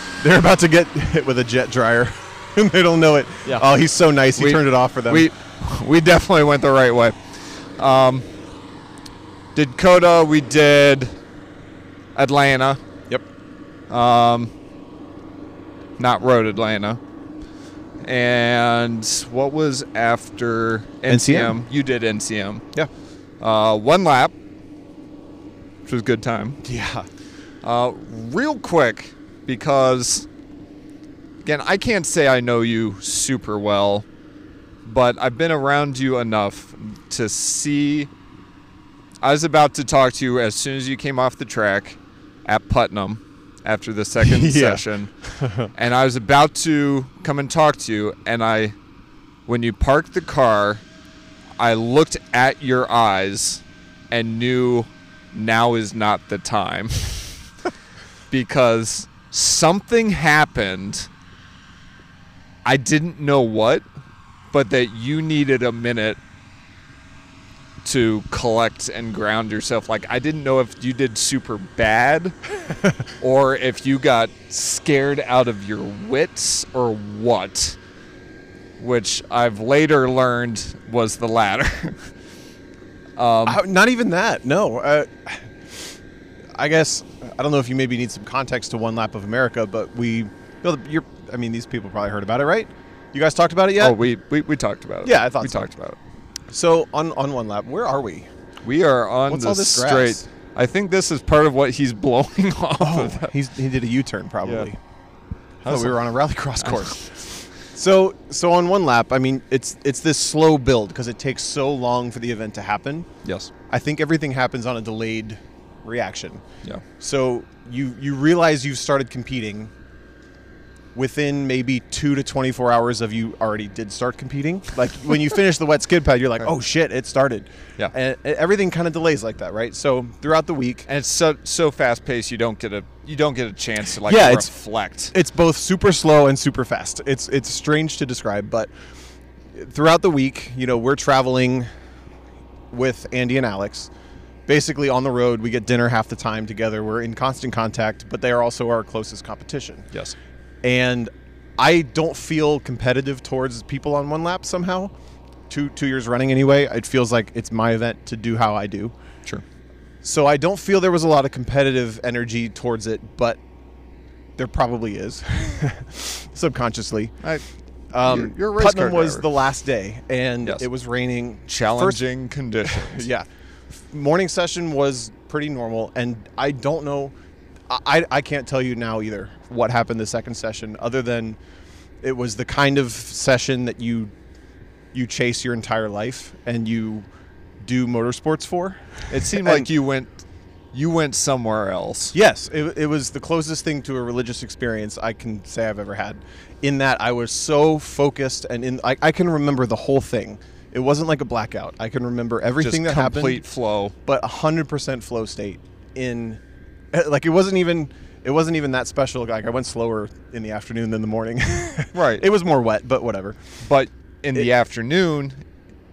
They're about to get hit with a jet dryer, and they don't know it. Yeah. Oh, he's so nice. He We- turned it off for them. we we definitely went the right way. Um, did Coda? We did Atlanta, yep. not Road Atlanta. And what was after NCM? NCM? You did NCM. Yeah. Uh, one lap, which was a good time. Yeah. Uh, real quick, because again, I can't say I know you super well, but I've been around you enough to see. I was about to talk to you as soon as you came off the track at Putnam after the second Yeah. session, and I was about to come and talk to you, and I, when you parked the car, I looked at your eyes and knew now is not the time because something happened. I didn't know what, but that you needed a minute to collect and ground yourself. Like, I didn't know if you did super bad or if you got scared out of your wits or what, which I've later learned was the latter. Uh, not even that. No. Uh, I guess I don't know if you maybe need some context to One Lap of America, but we, you know, you're. I mean, these people probably heard about it, right? You guys talked about it yet? Oh, we, we, we talked about it. Yeah, I thought we so. talked about it. so on on One Lap, where are we? We are on What's the all this straight. grass? I think this is part of what he's blowing off. of that. He's, he did a U-turn probably. Yeah. I thought we were on a rallycross course. so so on one lap, I mean, it's it's this slow build because it takes so long for the event to happen. Yes. I think everything happens on a delayed reaction. Yeah. So you you realize you've started competing within maybe two to 24 hours of you already did start competing. Like when you finish the wet skid pad, you're like, oh shit, it started. Yeah. And and everything kind of delays like that, right? So throughout the week, And it's so so fast paced. You don't get a you don't get a chance to like Yeah, it's- reflect. it's both super slow and super fast. It's it's strange to describe, but throughout the week, you know, we're traveling with Andy and Alex. Basically on the road, we get dinner half the time together. We're in constant contact, but they are also our closest competition. yes. And I don't feel competitive towards people on one lap somehow. Two two years running anyway, it feels like it's my event to do how I do. Sure. So I don't feel there was a lot of competitive energy towards it, but there probably is, subconsciously. I, Um, You're- you're a race Putnam car was driver. the last day, and Yes. it was raining. challenging conditions. First, yeah, morning session was pretty normal, and I don't know. I, I can't tell you now either what happened the second session, other than it was the kind of session that you you chase your entire life and you do motorsports for. It seemed And- like you went you went somewhere else. Yes, it, it was the closest thing to a religious experience I can say I've ever had. In that I was so focused and in I, I can remember the whole thing. It wasn't like a blackout. I can remember Just everything that complete happened, flow. but 100% flow state in like it wasn't even it wasn't even that special. Like I went slower in the afternoon than the morning. Right. It was more wet, but whatever. But in the afternoon,